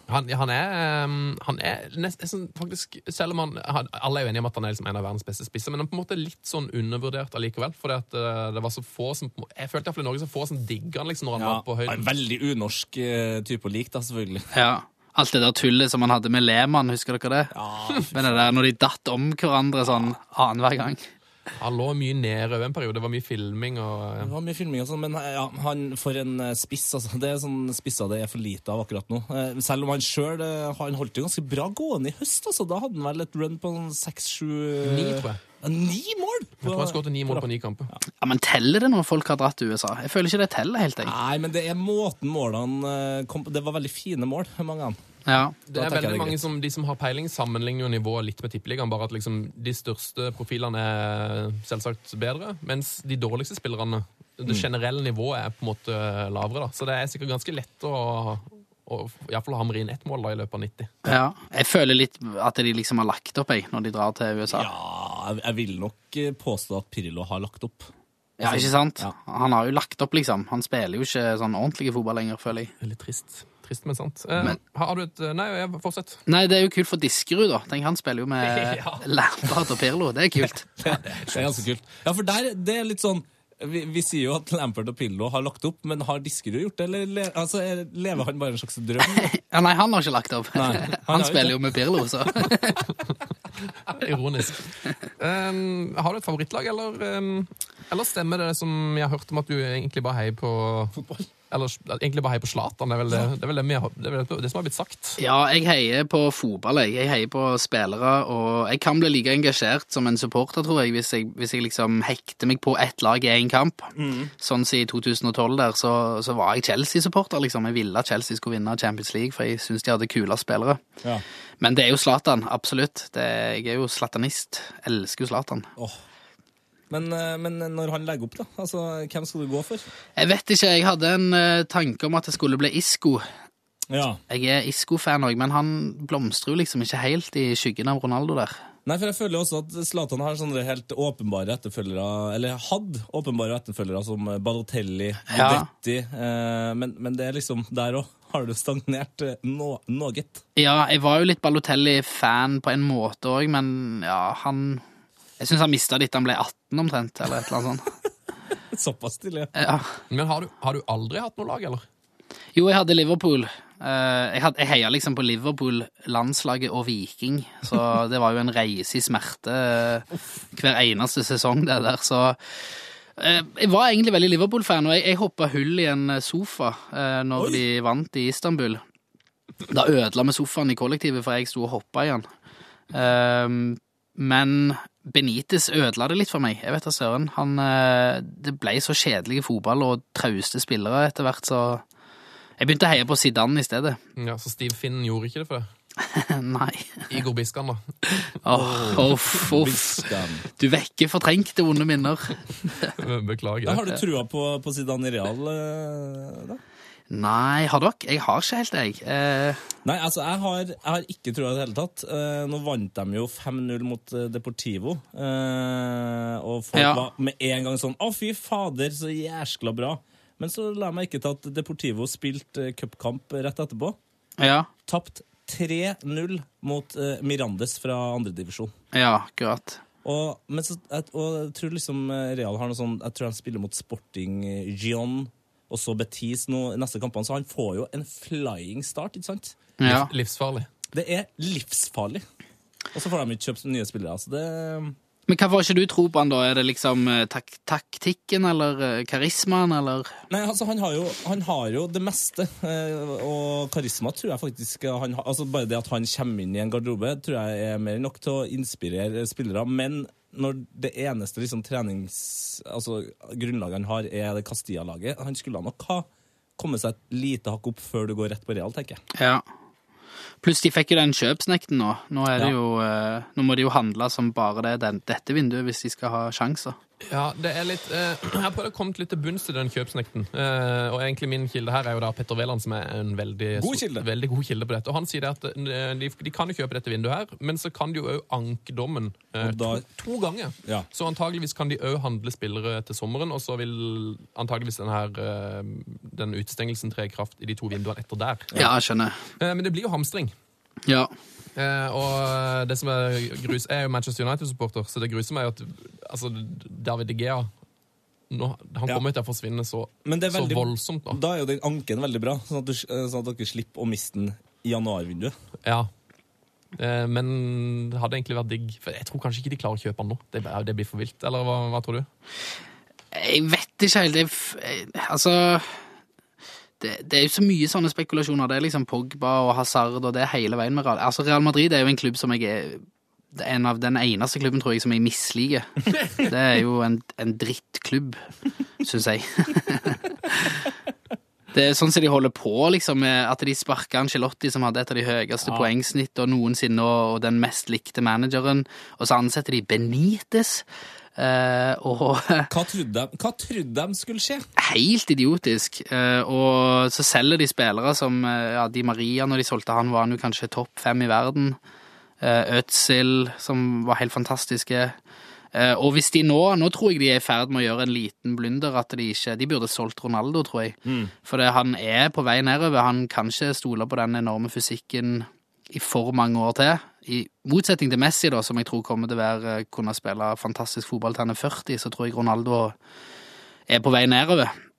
Han, han er, ehm, han er nesten faktisk Selv om han, han Alle er jo enige om at han er liksom en av verdens beste spisser, men han er på en måte litt sånn undervurdert allikevel. Fordi at eh, det var så få som på en måte- Jeg følte iallfall i Norge så få som digga han liksom når han Ja, var på høyden. en veldig unorsk eh, type å like, da, selvfølgelig. Ja. Alt det der tullet som han hadde med Lehmann, husker dere det? Ja, Men det der når de datt om hverandre sånn annenhver gang. Han lå mye nede over en periode. Det var mye filming og eh, det var mye filming og sånn, men eh, ja, han for en eh, spiss, altså. Det er sånn spisser det er for lite av akkurat nå. Eh, Selv om han sjøl Han holdt jo ganske bra gående i høst, altså. Da hadde han vel et run på sånn seks-sju Ni, tror jeg. Ja, ni mål! Jeg tror han skåret ni mål på ni kamper. Ja, Men teller det når folk har dratt til USA? Jeg føler ikke det teller helt, jeg. Nei, men det er måten målene eh, kom på. Det var veldig fine mål, mange av dem. Ja. Det Da tenker er jeg det veldig er mange greit. som, De som har peiling, sammenligner jo nivået litt med tippeligaen. Bare at liksom de største profilene er selvsagt bedre, mens de dårligste spillerne Det Mm. generelle nivået er på en måte lavere. da. Så det er sikkert ganske lett å, å iallfall hamre inn ett mål da i løpet av 90. ja. Jeg føler litt at de liksom har lagt opp, jeg, når de drar til USA. Ja, jeg- jeg vil nok eh, påstå at Pirlo har lagt opp. Ja, ikke sant? Ja. Han har jo lagt opp, liksom. Han spiller jo ikke sånn ordentlig fotball lenger, føler jeg. Veldig trist. Trist, men sant. Eh, har du et Nei, jeg- fortsett. Nei, det er jo kult for Diskerud, da. Tenk, han spiller jo med Ja. Lampard og Pirlo. Det er kult. Det er ganske kult. Ja, for der, det er litt sånn vi, vi sier jo at Lampert og Pillo har lagt opp, men har Diskerud gjort det? Eller le, altså, er- lever han bare en slags drøm? Ja, nei, han har ikke lagt opp. Nei, han han har jo ikke. spiller jo med Pirlo, så. Ironisk. Um, har du et favorittlag, eller, um, eller stemmer det som jeg har hørt om at du egentlig bare heier på Fotball? Eller egentlig bare heier på Zlatan. Det er vel det, det, er vel det, vi har, det, er vel det som har blitt sagt. Ja, jeg heier på fotball. Jeg. jeg heier på spillere, og jeg kan bli like engasjert som en supporter, tror jeg, hvis jeg, hvis jeg liksom hekter meg på ett lag i én kamp. Sånn som i 2012 der, så, så var jeg Chelsea-supporter, liksom. Jeg ville at Chelsea skulle vinne Champions League, for jeg syns de hadde kule spillere. Ja. Men det er jo Zlatan, absolutt. Det, jeg er jo zlatanist. Elsker jo Zlatan. Åh. Men, eh, men når han legger opp, da? Altså, hvem skal du gå for? Jeg vet ikke, jeg hadde en eh, tanke om at det skulle bli Isco. Ja. Jeg er Isco-fan òg, men han blomstrer jo liksom ikke helt i skyggen av Ronaldo der. Nei, for jeg føler også at Zlatan har sånne helt åpenbare etterfølgere Eller hadde åpenbare etterfølgere som Balotelli, Ja. Vetti eh, men, men det er liksom der òg. Har du stagnert eh, nå, noget? Ja, jeg var jo litt Balotelli-fan på en måte òg, men ja, han Jeg syns han mista litt da han ble 18 omtrent, eller et eller annet sånt. Såpass stille. Ja. Men har du, har du aldri hatt noe lag, eller? Jo, jeg hadde Liverpool. Eh, Jeg, hadde, jeg heia liksom på Liverpool, landslaget og Viking, så det var jo en reise i smerte eh, hver eneste sesong, det der, så eh, jeg var egentlig veldig Liverpool-fan, og jeg, jeg hoppa hull i en sofa eh, når Oi. de vant i Istanbul. Da ødela vi sofaen i kollektivet, for jeg sto og hoppa i den. Ehm, men Benitez ødela det litt for meg. Jeg vet da søren. Han, eh, det ble så kjedelig fotball og trauste spillere etter hvert, så Jeg begynte å heie på Zidane i stedet. Ja, Så Steve Finn gjorde ikke det for deg? Nei. Igor Biskan, da. Åh, Uff, uff. Biskan. Du vekker fortrengte vonde minner. Da Beklager. har du trua på, på Zidane i Real, eh, da? Nei, har dere? Jeg har ikke helt det, jeg. Eh, Nei, altså, jeg har, jeg har ikke trua i det hele tatt. Eh, nå vant de jo 5-0 mot eh, Deportivo. Eh, og folk Ja. var med en gang sånn Å, fy fader, så jæskla bra. Men så la jeg meg ikke til at Deportivo spilte eh, cupkamp rett etterpå. ja. Tapt 3-0 mot eh, Mirandes fra andredivisjon. Ja, akkurat. Og, men så, jeg, og jeg tror liksom eh, Real har noe sånn Jeg tror han spiller mot Sporting eh, Gion og så Betis nå, neste kampene, så han får jo en flying start, ikke sant? Ja. Livsfarlig. Det er livsfarlig. Og så får de ikke kjøpt nye spillere. Altså det, Men hva får ikke du tro på han, da? Er det liksom eh, tak taktikken eller eh, karismaen, eller Nei, altså han har jo, han har jo det meste, eh, og karisma tror jeg faktisk han har. Altså Bare det at han kommer inn i en garderobe, tror jeg er mer enn nok til å inspirere spillere. Men når det eneste liksom trenings... Altså grunnlaget han har, er det Castilla-laget Han skulle nok ha kommet seg et lite hakk opp før du går rett på Real, tenker jeg. Ja. Pluss de fikk jo den kjøpsnekten nå. Nå, er det Ja. jo, eh, nå må de jo handle som bare det den, dette vinduet hvis de skal ha sjanser. Ja, det er litt eh, Jeg har prøvd å komme litt til bunns i den kjøpsnekten. Eh, og egentlig min kilde her er jo da Petter Wæland, som er en veldig God kilde. veldig god kilde på dette. Og han sier det at eh, de, de kan jo kjøpe dette vinduet her, men så kan de jo òg anke dommen eh, Og da- to, to ganger. Ja. Så antageligvis kan de òg handle spillere til sommeren, og så vil antageligvis den her eh, den utestengelsen tre i kraft i de to vinduene etter der. Ja, skjønner. Eh, men det blir jo hamstring. Ja. Eh, og det som er grus Jeg er jo Manchester United-supporter, så det gruser meg at altså, David De Gea nå, Han Ja. kommer jo til å forsvinne så, Men det er så veldig- voldsomt nå. Da er jo den anken veldig bra, sånn at, du, sånn at dere slipper å miste den i januarvinduet. Ja. Eh, men det hadde egentlig vært digg For Jeg tror kanskje ikke de klarer å kjøpe han nå. Det, er- det blir for vilt. Eller hva, hva tror du? Jeg vet ikke helt. Jeg, f- jeg, altså det, det er jo så mye sånne spekulasjoner. Det er liksom Pogba og Hazard og det er hele veien med Real. Altså Real Madrid er jo en klubb som jeg er det er en av Den eneste klubben tror jeg som jeg misliker. Det er jo en, en drittklubb, syns jeg. Det er sånn som de holder på, liksom, med at de sparka Angelotti, som hadde et av de høyeste poengsnittene noensinne, og, og den mest likte manageren, og så ansetter de Benitez. eh, og Hva trodde de, hva trodde de skulle skje? helt idiotisk. Eh, og så selger de spillere som eh, ja, Di Maria, når de solgte han, var han jo kanskje topp fem i verden. Eh, Ødsel, som var helt fantastiske. Eh, og hvis de nå Nå tror jeg de er i ferd med å gjøre en liten blunder. at De ikke, de burde solgt Ronaldo, tror jeg. For det, han er på vei nedover. Han kan ikke stole på den enorme fysikken i for mange år til. I motsetning til Messi, da, som jeg tror kommer til å være, eh, kunne spille fantastisk fotball til han er 40, så tror jeg Ronaldo er på vei nedover.